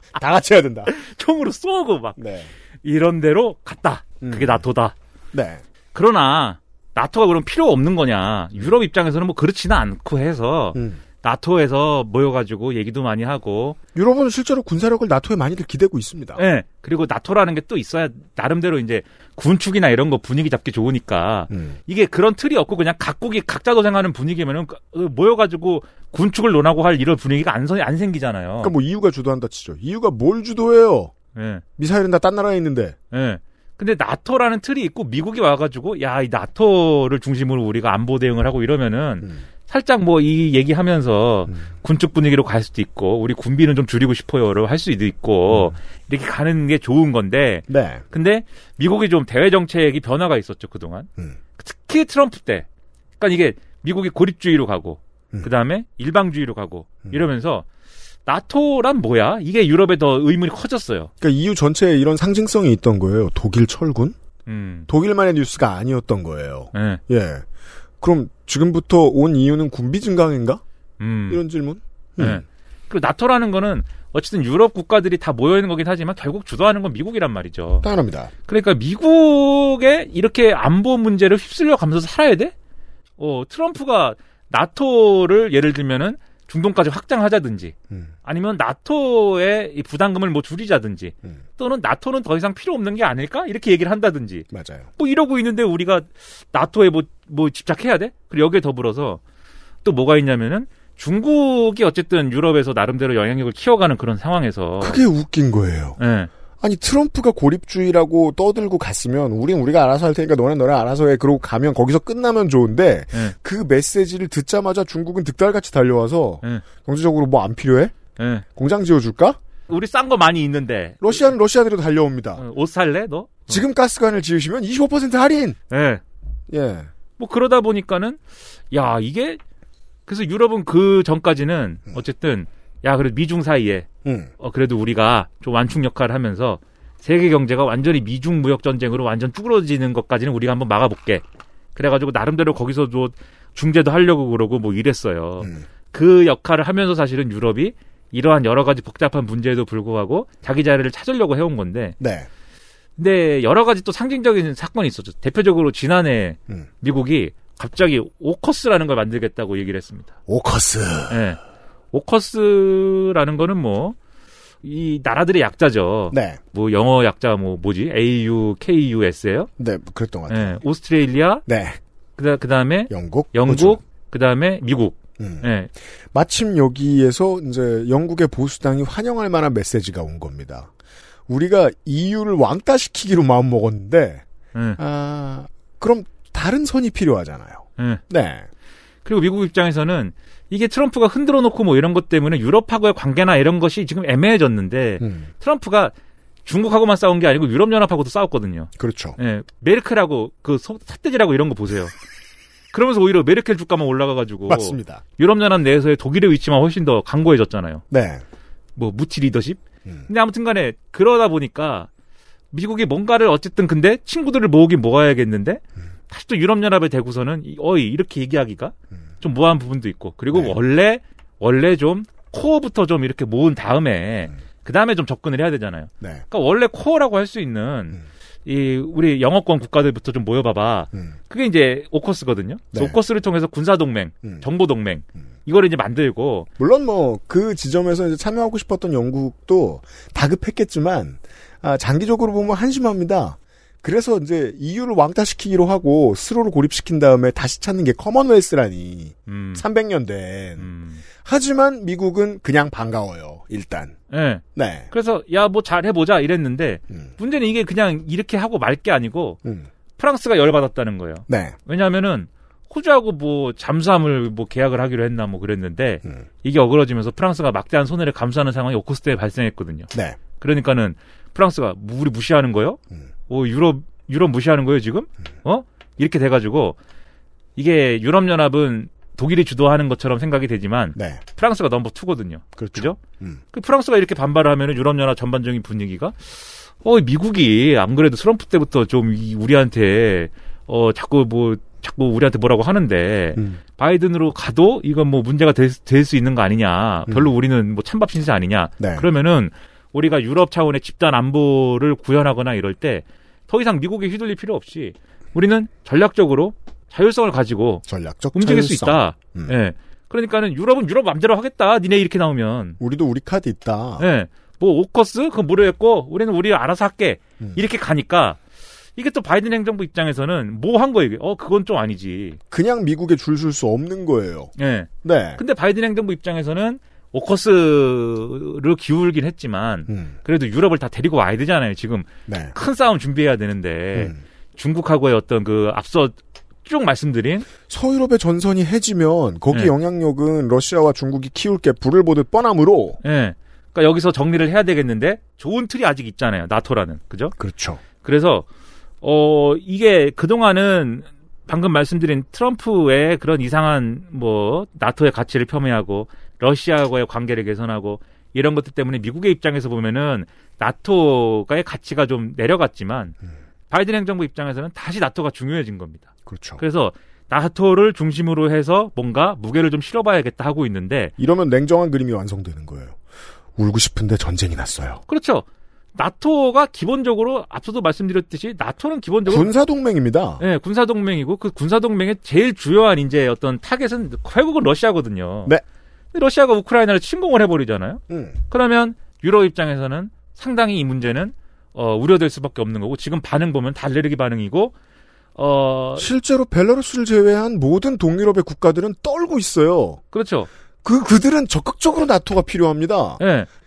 다 같이 해야 된다. 총으로 쏘고 막 네. 이런 데로 갔다. 음. 그게 나토다. 네. 그러나 나토가 그럼 필요 없는 거냐? 유럽 입장에서는 뭐 그렇지는 않고 해서 음. 나토에서 모여가지고 얘기도 많이 하고, 네. 유럽은 실제로 군사력을 나토에 많이들 기대고 있습니다. 예. 그리고 나토라는 게 또 있어야 나름대로 이제 군축이나 이런 거 분위기 잡기 음. 좋으니까 이게 그런 틀이 없고 그냥 각국이 각자 도생하는 분위기면은 그- 모여가지고 군축을 논하고 할 이런 분위기가 안, 선- 안 생기잖아요. 그러니까 뭐 이유가 주도한다 치죠. 이유가 뭘 주도해요? 예. 미사일은 다 딴 나라에 있는데. 예. 근데 나토라는 틀이 있고 미국이 와가지고 야 이 나토를 중심으로 우리가 안보 대응을 하고 이러면은 음. 살짝 뭐 이 얘기하면서 군축 분위기로 갈 수도 있고 우리 군비는 좀 줄이고 싶어요를 할 수도 있고 음. 이렇게 가는 게 좋은 건데 네. 근데 미국이 좀 대외 정책이 변화가 있었죠 그동안 음. 특히 트럼프 때 그러니까 이게 미국이 고립주의로 가고 그다음에 일방주의로 가고 음. 이러면서 나토란 뭐야 이게 유럽에 더 의문이 커졌어요 그러니까 EU 전체에 이런 상징성이 있던 거예요. 독일 철군? 음. 독일만의 뉴스가 아니었던 거예요. 예. 예. 그럼 지금부터 온 이유는 군비 증강인가? 음. 이런 질문? 음. 예. 그리고 나토라는 거는 어쨌든 유럽 국가들이 다 모여 있는 거긴 하지만 결국 주도하는 건 미국이란 말이죠. 당연합니다. 그러니까 미국의 이렇게 안보 문제를 휩쓸려 가면서 살아야 돼? 어, 트럼프가 나토를 예를 들면은 중동까지 확장하자든지 음. 아니면 나토의 이 부담금을 뭐 줄이자든지 음. 또는 나토는 더 이상 필요 없는 게 아닐까? 이렇게 얘기를 한다든지 맞아요. 뭐 이러고 있는데 우리가 나토에 뭐, 뭐 집착해야 돼? 그리고 여기에 더불어서 또 뭐가 있냐면은 중국이 어쨌든 유럽에서 나름대로 영향력을 키워가는 그런 상황에서 그게 웃긴 거예요. 예. 아니 트럼프가 고립주의라고 떠들고 갔으면 우린 우리가 알아서 할 테니까 너네 너네 알아서 해 그러고 가면 거기서 끝나면 좋은데 예. 그 메시지를 듣자마자 중국은 득달같이 달려와서 예. 경제적으로 뭐 안 필요해? 예. 공장 지어줄까? 우리 싼 거 많이 있는데 러시아는 러시아대로 달려옵니다. 어, 옷 살래 너? 지금 가스관을 지으시면 25% 할인. 예. 예. 뭐 그러다 보니까는 야 이게 그래서 유럽은 그 전까지는 어쨌든 야 그래도 미중 사이에 음. 어 그래도 우리가 좀 완충 역할을 하면서 세계 경제가 완전히 미중 무역 전쟁으로 완전 쭈그러지는 것까지는 우리가 한번 막아볼게. 그래가지고 나름대로 거기서도 뭐 중재도 하려고 그러고 뭐 이랬어요. 그 역할을 하면서 사실은 유럽이 이러한 여러 가지 복잡한 문제에도 불구하고 자기 자리를 찾으려고 해온 건데 네. 근데 여러 가지 또 상징적인 사건이 있었죠. 대표적으로 지난해 음. 미국이 갑자기 오커스라는 걸 만들겠다고 얘기를 했습니다. 오커스. 예. 오커스라는 거는 뭐 이 나라들의 약자죠. 네. 뭐 영어 약자 뭐 뭐지? AU, KUS예요. 네. 뭐 그랬던 것 같아요. 예. 오스트레일리아, 네. 그다, 그다음에 영국. 호주. 영국, 그다음에 미국. 그렇죠. 음. 예. 마침 여기에서 이제 영국의 보수당이 환영할 만한 메시지가 온 겁니다. 우리가 EU를 왕따시키기로 마음 먹었는데 예. 아, 그럼 다른 선이 필요하잖아요. 예. 네. 그리고 미국 입장에서는 이게 트럼프가 흔들어 놓고 뭐 이런 것 때문에 유럽하고의 관계나 이런 것이 지금 애매해졌는데 음, 트럼프가 중국하고만 싸운 게 아니고 유럽연합하고도 싸웠거든요. 그렇죠. 예, 메르켈하고 그 소- 삿대질하고 이런 거 보세요. 그러면서 오히려 메르켈 주가만 올라가가지고 맞습니다. 유럽연합 내에서의 독일의 위치만 훨씬 더 강고해졌잖아요. 네. 뭐 무치 리더십. 음. 근데 아무튼간에 그러다 보니까 미국이 뭔가를 어쨌든 근데 친구들을 모으긴 모아야겠는데 다시 또 유럽연합에 대고서는 이- 어이 이렇게 얘기하기가 좀 모호한 부분도 있고 그리고 음. 네. 원래 원래 좀 코어부터 좀 이렇게 모은 다음에 그 다음에 좀 접근을 해야 되잖아요. 네. 그러니까 원래 코어라고 할 수 있는 음. 이 우리 영어권 국가들부터 좀 모여봐봐. 음, 그게 이제 오커스거든요. 네. 오커스를 통해서 군사 동맹, 음. 정보 동맹 이거를 이제 만들고 물론 뭐 그 지점에서 이제 참여하고 싶었던 영국도 다급했겠지만 아, 장기적으로 보면 한심합니다. 그래서 이제 EU를 왕따시키기로 하고 스스로를 고립시킨 다음에 다시 찾는 게 커먼웰스라니 음, 300년 된. 음. 하지만 미국은 그냥 반가워요. 일단. 예. 네. 그래서 야 뭐 잘 해보자 이랬는데 음. 문제는 이게 그냥 이렇게 하고 말 게 아니고 음. 프랑스가 열받았다는 거예요. 네. 왜냐하면은 호주하고 뭐 잠수함을 뭐 계약을 하기로 했나 뭐 그랬는데 음. 이게 어그러지면서 프랑스가 막대한 손해를 감수하는 상황이 오커스 때 발생했거든요. 네. 그러니까는 프랑스가 뭐 우리 무시하는 거요? 음. 어, 유럽 유럽 무시하는 거예요 지금? 어? 이렇게 돼가지고 이게 유럽 연합은 독일이 주도하는 것처럼 생각이 되지만 네. 프랑스가 넘버 투거든요. 그렇죠. 그죠? 음. 그 프랑스가 이렇게 반발을 하면은 유럽 연합 전반적인 분위기가 어 미국이 안 그래도 트럼프 때부터 좀 이- 우리한테 어 자꾸 뭐 자꾸 우리한테 뭐라고 하는데 음. 바이든으로 가도 이건 뭐 문제가 될 수 있는 거 아니냐. 별로 우리는 뭐 찬밥 신세 아니냐. 음. 네. 그러면은 우리가 유럽 차원의 집단 안보를 구현하거나 이럴 때 더 이상 미국에 휘둘릴 필요 없이 우리는 전략적으로 자율성을 가지고 전략적 움직일 수 자율성. 있다. 음. 예. 그러니까는 유럽은 유럽 맘대로 하겠다. 니네 이렇게 나오면. 우리도 우리 카드 있다. 네. 예. 뭐 오커스 그건 모르겠고 우리는 우리 알아서 할게. 음. 이렇게 가니까 이게 또 바이든 행정부 입장에서는 뭐 한 거예요? 이게? 어, 그건 좀 아니지. 그냥 미국에 줄 설 수 없는 거예요. 예. 네. 근데 바이든 행정부 입장에서는 오커스를 기울긴 했지만 음, 그래도 유럽을 다 데리고 와야 되잖아요. 지금 네. 큰 싸움 준비해야 되는데 음. 중국하고의 어떤 그 앞서 쭉 말씀드린 서유럽의 전선이 해지면 거기 네. 영향력은 러시아와 중국이 키울 게 불을 보듯 뻔함으로 예. 그러니까 여기서 정리를 해야 되겠는데 좋은 틀이 아직 있잖아요. 나토라는. 그죠? 그렇죠. 그래서 어 이게 그동안은 방금 말씀드린 트럼프의 그런 이상한 뭐 나토의 가치를 폄훼하고 러시아와의 관계를 개선하고 이런 것들 때문에 미국의 입장에서 보면은 나토가의 가치가 좀 내려갔지만 바이든 행정부 입장에서는 다시 나토가 중요해진 겁니다. 그렇죠. 그래서 나토를 중심으로 해서 뭔가 무게를 좀 실어봐야겠다 하고 있는데 이러면 냉정한 그림이 완성되는 거예요. 울고 싶은데 전쟁이 났어요. 그렇죠. 나토가 기본적으로 앞서도 말씀드렸듯이 나토는 기본적으로 군사 동맹입니다. 예, 군사 동맹이고 그 군사 동맹의 제일 주요한 이제 어떤 타겟은 결국은 러시아거든요. 네. 근데 러시아가 우크라이나를 침공을 해버리잖아요. 음, 그러면 유럽 입장에서는 상당히 이 문제는 어, 우려될 수밖에 없는 거고 지금 반응 보면 달레르기 반응이고 어 실제로 벨라루스를 제외한 모든 동유럽의 국가들은 떨고 있어요. 그렇죠. 그 그들은 적극적으로 나토가 필요합니다. 예.